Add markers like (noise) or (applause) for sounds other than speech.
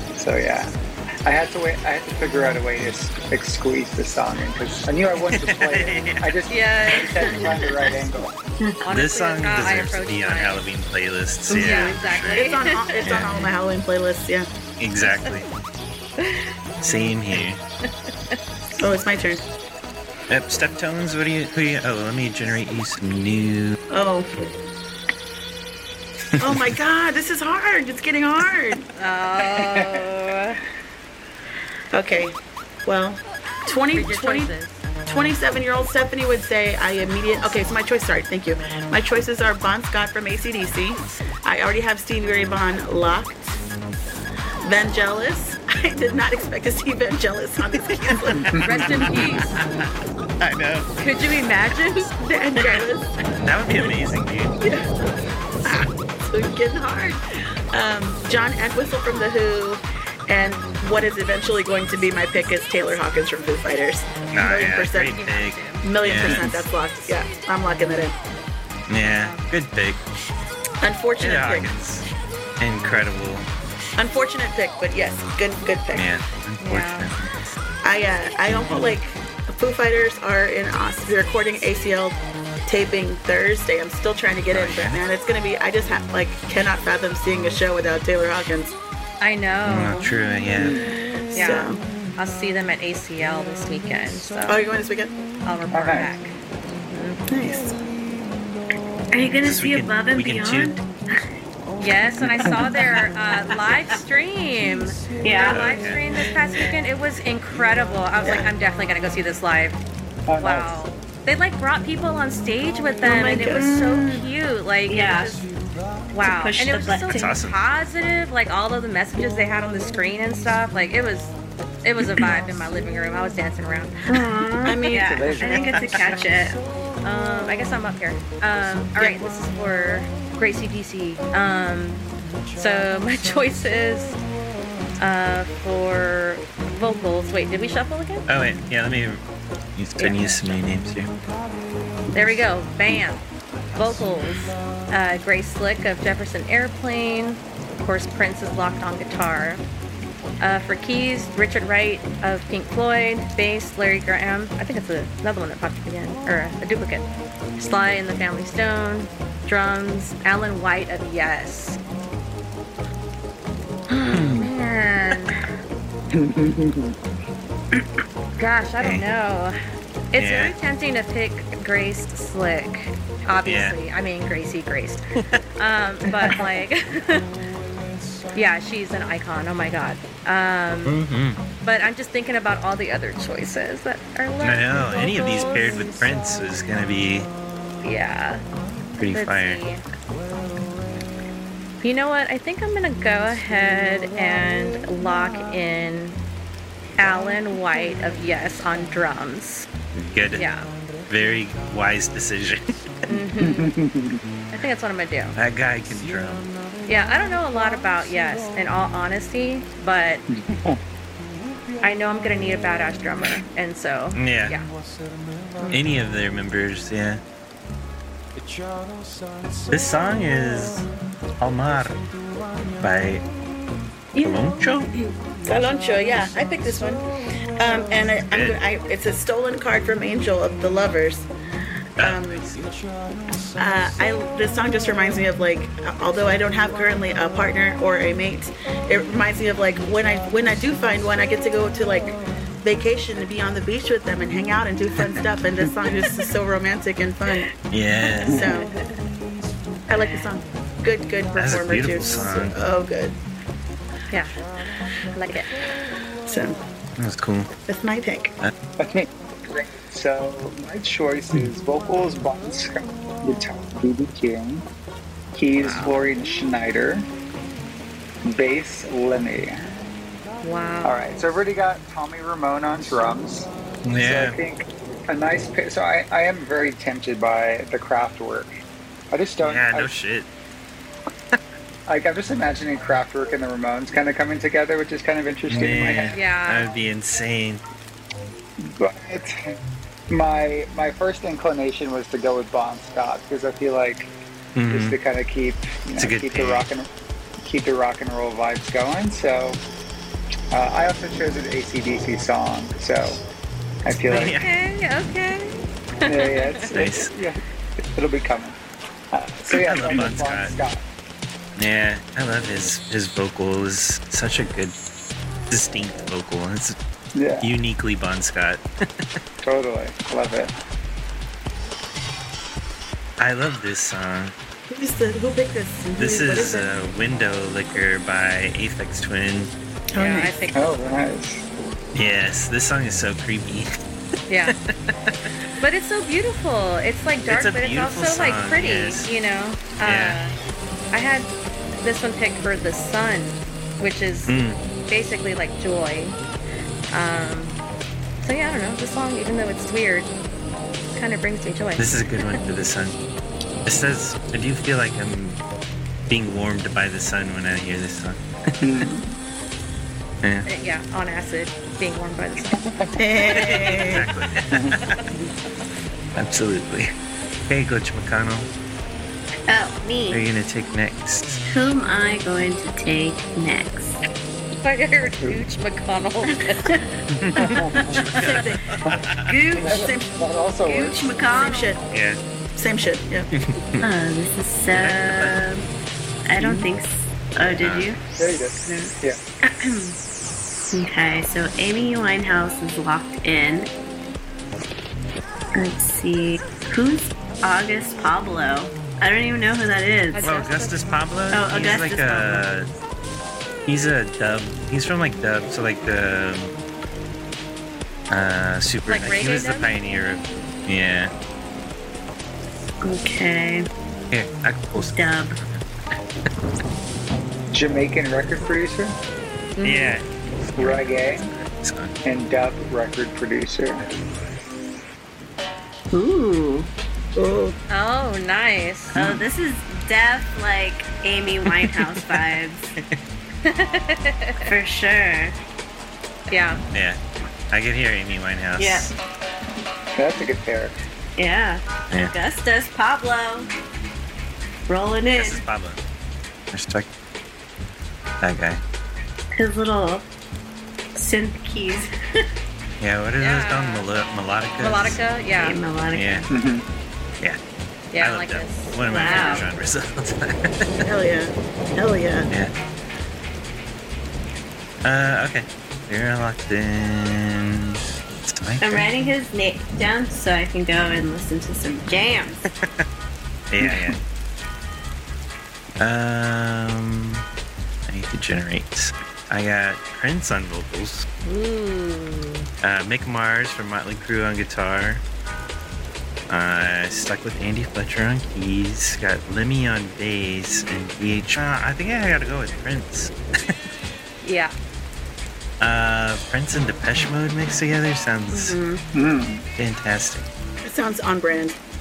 So yeah. I had to wait. I had to figure out a way to s- like squeeze the song in because I knew I wanted to play (laughs) it. I just, Yeah. I just had to find the right angle. Oh, Honestly, this song that's how I deserves to approach be on mine. Halloween playlists. Yeah, Yeah, exactly. It's on all, it's on all my Halloween playlists. Yeah. sure. Exactly. Same here. Oh, it's my turn. Yep, Steptones, what do you, who do you, oh, let me generate you some new. Oh. oh my god, this is hard. It's getting hard. Uh, Oh. Okay. Well, 20, Read your 20, choices. 27 year old Stephanie would say, I immediate. Okay, so my choice, sorry, thank you. My choices are Bon Scott from ACDC. I already have Stevie Ray Vaughan locked. Vangelis. (laughs) I did not expect to see Vangelis on this (laughs) cancel. Rest (laughs) in peace. I know. Could you imagine? Vangelis. That would be amazing, dude. So (laughs) it's getting hard. Um, John Entwistle from The Who. And what is eventually going to be my pick is Taylor Hawkins from Foo Fighters. Nah, million Ah, yeah, great percent. pick. Million Yeah. percent, that's locked. Yeah, I'm locking that in. Yeah, good pick. Unfortunate Taylor pick. Hawkins. Incredible. Unfortunate pick, but yes, good good pick. Man, unfortunately. I uh, I also like Foo Fighters are in Austin. They're recording ACL taping Thursday. I'm still trying to get Oh, in, but man, it's gonna be. I just have like cannot fathom seeing a show without Taylor Hawkins. I know. Not true, yeah. Yeah. So. I'll see them at ACL this weekend, so Oh, you're going this weekend? I'll report Okay. back. Nice. Are you gonna This see weekend- above and weekend beyond? Yes, and I saw their uh, live stream. (laughs) Their Yeah. live stream this past weekend. It was incredible. I was like, I'm definitely gonna go see this live. Oh, nice. Wow. They like brought people on stage with them, my and it was so cute. Like, Yeah. yeah, just, wow, push and it the was just so button. That's awesome. positive. Like all of the messages they had on the screen and stuff. Like it was, it was a vibe in my living room. I was dancing around. (laughs) I mean, Yeah, I amazing. didn't get to catch it. Um, I guess I'm up here. Um, all right, this is for Gracie DC. Um, so (laughs) my choices uh, for vocals. Wait, did we shuffle again? Oh, wait, yeah, let me. It's been used some new names here. There we go. Bam. Vocals. Uh, Grace Slick of Jefferson Airplane. Of course, Prince is locked on guitar. Uh, for keys, Richard Wright of Pink Floyd. Bass, Larry Graham. I think it's a- another one that popped up again, or a duplicate. Sly and the Family Stone. Drums, Alan White of Yes. man. Gosh, I don't know. It's Yeah. very tempting to pick Grace Slick. Obviously, I mean (laughs) Gracie Grace. um, but like, (laughs) yeah, she's an icon. Oh my god. Um, Mm-hmm. but I'm just thinking about all the other choices that are left. I know. for Any of these vocals. paired with Prince is gonna be Yeah. pretty Let's fire. see. You know what? I think I'm gonna go ahead and lock in Alan White of Yes on drums. Good. Yeah, Very wise decision. (laughs) I think that's what I'm gonna do. that guy can drum. Yeah, I don't know a lot about Yes, in all honesty, but I know I'm gonna need a badass drummer, and so Yeah. yeah, Any of their members, yeah. This song is Almar by Coloncho. Galoncho, uh, yeah, I picked this one. Um, and I, I'm Good. gonna, I, it's a stolen card from Angel of the Lovers. Um, uh, I, this song just reminds me of like, although I don't have currently a partner or a mate, it reminds me of like when I when I do find one, I get to go to like vacation and be on the beach with them and hang out and do fun stuff. And this song is just so romantic and fun. Yeah. So I like the song. Good, good performer That's a beautiful too. song. Oh, good. yeah, like it. So That's cool. that's my pick. Okay, great. So my choice is vocals Bon Scott, guitar BB King, keys Florian Schneider, bass Lemmy. All Wow. right, so I've already got Tommy Ramone on drums. So I Yeah. think a nice. pi- So I, I am very tempted by the craft work. I just don't. Yeah, I, no shit. like I'm just imagining craft work and the Ramones kind of coming together, which is kind of interesting in my head. Yeah. Yeah. Uh, That would be insane. But my my first inclination was to go with Bon Scott because I feel like just Mhm. to kind of keep you It's a know, good keep pick. the rock and keep the rock and roll vibes going. So uh, I also chose an ACDC song. So I feel like yeah, (laughs) Yeah. Okay. Okay. yeah, it's, Nice. it's- yeah, it'll be coming. Uh, so I yeah, love I'm Bon with Scott. Yeah, I love his his vocal is such a good, distinct vocal. It's Yeah, uniquely Bon Scott. totally love it. I love this song. Who's the, who picked this? Who- This what is it? uh, Window Liquor by Aphex Twin. Oh, Yeah, I nice. think Oh, nice. Yes, this song is so creepy. (laughs) Yeah. but it's so beautiful. It's like dark, It's a but it's beautiful also like song, pretty, yes. you know? Uh, Yeah. I had this one picked for The Sun, which is Mm, basically like joy. Um, so yeah, I don't know. This song, even though it's weird, kind of brings me joy. this is a good one for the sun. It says, I do feel like I'm being warmed by the sun when I hear this song. yeah, Uh, yeah, on acid, being warmed by the (laughs) sun. uh, (laughs) Hey. exactly. Absolutely. Hey, Glitch McConnell, Oh, what are me. you going to take next? Who am I going to take next? I heard Gooch McConnell. (laughs) Same thing. Gooch. Same, That also works. Gooch same McConnell. shit. Yeah. Same shit. Yeah. Oh, this is so. I don't think. s Oh, did you? There you go. Mm-hmm. Yeah. Okay, so Amy Winehouse is locked in. Let's see. Who's August Pablo? I don't even know who that is. That's- Well, Augustus Pablo. Oh, he's Augustus like a. He's a dub. He's from like dub, so like the. Uh, super. Like he reggae was dub? the pioneer of. Yeah. Okay, Here, I can post it. dub. Jamaican record producer, Yeah. reggae, It's on. and dub record producer. Ooh. Oh, oh, nice. Oh, this is def like Amy Winehouse vibes. For sure. Yeah. Yeah. I can hear Amy Winehouse. Yeah. That's a good pair. Yeah. Yeah. Augustus Pablo. Rolling in. Augustus Pablo. Respect that guy. His little synth keys. Yeah. What are Yeah. those called? Melo- melodica. Melodica, Hey, yeah. melodic. Yeah. Yeah. I Yeah, love like dub. this. One of my Wow. favorite genres (laughs) of all time. hell yeah. Hell yeah. Yeah. Uh, okay. You're locked in. It's my I'm turn. writing his name down so I can go and listen to some jams. Yeah, yeah. um, I need to generate. I got Prince on vocals. Ooh. Uh, Mick Mars from Motley Crue on guitar. Uh, stuck with Andy Fletcher on keys. Got Lemmy on bass and DH. Uh, I think I gotta go with Prince. Yeah. Uh, Prince and Depeche Mode mixed together sounds Mm. fantastic. It sounds on brand.